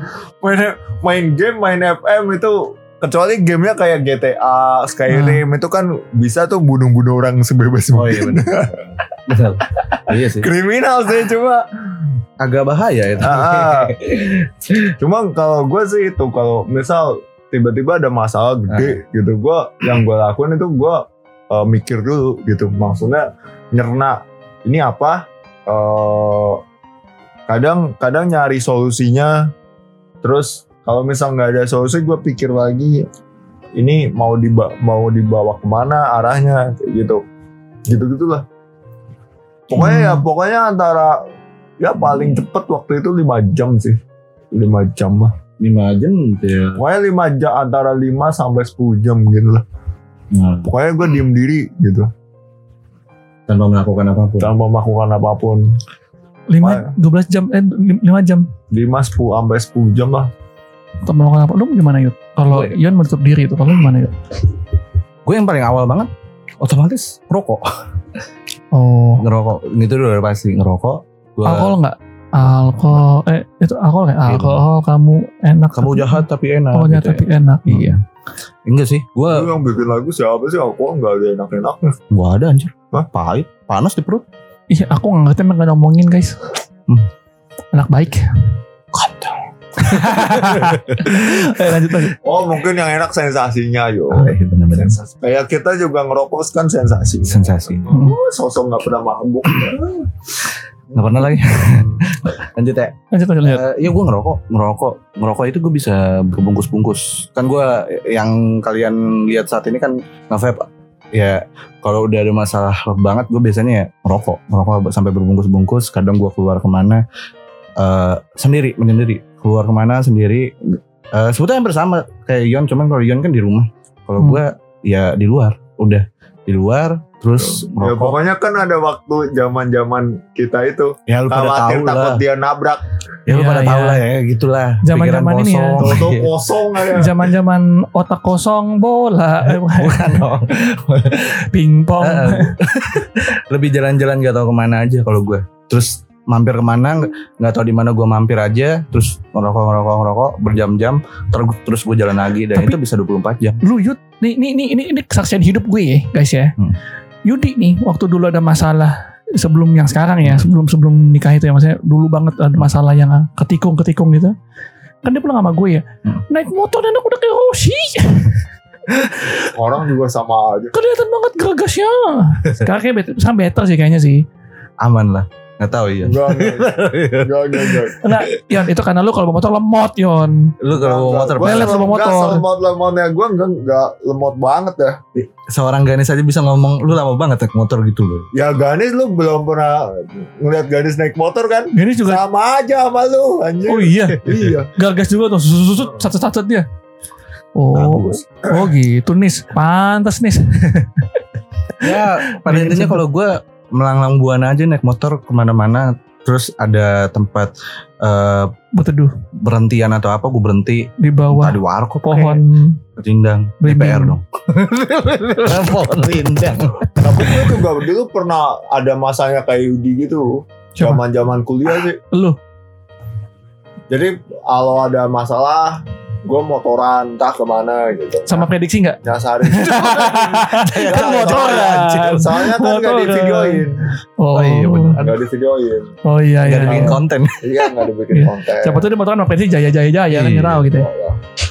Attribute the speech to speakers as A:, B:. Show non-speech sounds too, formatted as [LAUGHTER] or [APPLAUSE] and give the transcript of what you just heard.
A: [LAUGHS]
B: Main main game main FM itu kecuali gamenya kayak GTA, Skyrim itu kan bisa tuh bunuh-bunuh orang sebebas
A: Oh iya
B: mungkin.
A: benar. Benar. [LAUGHS] Iya sih.
B: Kriminal sih cuma
A: Agak bahaya itu.
B: Ah, ah. Cuma kalau gue sih itu kalau misal tiba-tiba ada masalah gede gitu, gue yang gue lakuin itu gue uh, mikir dulu gitu. Maksudnya nyerna ini apa? eh kadang kadang nyari solusinya. Terus kalau misal nggak ada solusi, gue pikir lagi ini mau diba mau dibawa ke mana arahnya kayak gitu. Gitu gitulah. Pokoknya ya
C: Hmm.
B: pokoknya antara ya paling cepet waktu itu 5 jam sih. 5 jam lah.
A: Lima jam ya.
B: pokoknya 5 jam antara 5 sampai 10 jam gitu lah.
A: Nah,
B: pokoknya gue diem diri gitu.
A: Tanpa melakukan apa pun.
B: tanpa melakukan apa pun.
C: Lima dua belas jam eh lima jam.
B: 5 10 sampai 10 jam lah.
C: Untuk melakukan apa? Lu gimana yud? Kalau
A: Gue-
C: Ion menutup diri itu kalau gimana yud?
A: Gue yang paling awal banget otomatis ngerokok. [LAUGHS]
C: oh
A: Ngerokok. Itu udah pasti ngerokok. Gua,
C: alkohol nggak alkohol eh itu alkohol kayak
A: Iya.
C: alkohol kamu enak
A: kamu
C: tapi-
A: jahat tapi enak.
C: oh jahat
A: gitu
C: tapi
A: ya.
C: enak iya
A: Enggak sih. Gue
B: Lu yang bikin lagu siapa sih aku nggak ada enak-enaknya
A: gua ada anjir.
B: Hah?
A: Pahit, panas di perut.
C: iya aku nggak ngerti emang nggak ngomongin guys
A: Hmm.
C: anak baik [LAUGHS] eh, lanjut lanjut
B: oh mungkin yang enak sensasinya yo
A: Oh, iya
B: Sensasi. kayak kita juga ngerokok kan sensasi
A: Sensasi.
B: Oh, sosok nggak pernah mabuk
A: Nggak pernah lagi. [LAUGHS] Lanjut ya.
C: lanjut lanjut, lanjut.
A: Eh, Iya gue ngerokok, ngerokok, ngerokok itu gue bisa berbungkus-bungkus. Kan gue yang kalian lihat saat ini kan nge-vape. Ya kalau udah ada masalah banget gue biasanya ya ngerokok, ngerokok sampai berbungkus-bungkus. Kadang gue keluar ke mana eh sendiri, menyendiri. Keluar ke mana sendiri. Eh sebetulnya hampir sama kayak Yon, cuman kalau Yon kan di rumah. Kalau
C: Hmm.
A: gue ya di luar, udah di luar. Terus
B: ya pokoknya kan ada waktu zaman zaman kita itu
A: Ya, lu pada
B: khawatir
A: tahu
B: takut
A: lah.
B: dia nabrak
A: Ya lu
C: Iya,
A: pada tahu
C: iya.
A: lah ya, gitulah.
C: Zaman-zaman
A: Pikiran
C: ini ya.
A: kosong.
B: Toto [LAUGHS] kosong aja
C: zaman zaman otak kosong bola eh, [LAUGHS]
A: Bukan dong.
C: pingpong
A: lebih jalan-jalan gak tau ke mana aja kalau gue terus mampir ke mana nggak nggak tahu di mana gue mampir aja terus ngerokok ngerokok ngerokok berjam-jam terus terus gue jalan lagi dan
C: Tapi-
A: itu bisa 24 jam
C: Lu Yud, nih, nih, nih, ini, ini kesaksian hidup gue ya guys ya.
A: Hmm.
C: Yudi nih, waktu dulu ada masalah sebelum yang sekarang ya, sebelum sebelum nikah itu ya, maksudnya dulu banget ada masalah yang ketikung-ketikung gitu. Kan dia pulang sama gue ya,
A: Hmm.
C: naik motor dan aku udah kayak Roshi.
B: Orang juga sama aja.
C: Kelihatan banget geragasnya. Sekarang kayak better, sekarang better sih kayaknya sih.
A: aman lah nggak tahu ya
B: Enggak, enggak, enggak, enggak, enggak.
C: Nah, Yon, itu karena lu kalau bawa motor lemot, Yon.
A: lu kalau bawa motor
B: Gua
C: Pelet lu bawa motor.
B: selemot-lemotnya gue enggak, enggak lemot banget ya.
A: seorang Ganes aja bisa ngomong lu lama banget naik motor gitu loh
B: Ya Ganis lu belum pernah ngeliat Ganis naik motor kan?
C: Ini juga,
B: Sama aja sama lu anjir.
C: oh iya, [LAUGHS]
B: Iya.
C: gagas juga tuh, susut-susut, satu-satu dia. Oh,
A: Bagus.
C: oh gitu nis, pantas nis. [LAUGHS]
A: ya pada intinya kalau gue melanglang buana aja naik motor ke mana-mana terus ada tempat
C: Berteduh
A: berhentian atau apa gue berhenti
C: di bawah
A: di warkop
C: pohon
A: rindang
C: Belimbing.
A: DPR dong [LAUGHS] pohon rindang
B: Tapi gue juga dulu pernah ada masanya kayak Yudi gitu.
C: Siapa?
B: Zaman-zaman kuliah sih.
C: lu.
B: Jadi kalau ada masalah, gue motoran entah ke mana gitu.
C: Sama prediksi nggak?
B: nyasarin. [LAUGHS]
C: Kan motoran.
B: Soalnya kan nggak di videoin,
C: Oh,
A: Oh iya, bener.
B: nggak di videoin.
C: Oh iya iya.
A: Gak bikin
C: iya.
A: konten
B: Iya nggak dibikin
C: Iya.
B: konten.
C: Siapa tuh dia motoran sama prediksi jaya jaya jaya kan
A: Iya.
C: nggak tahu gitu. ya.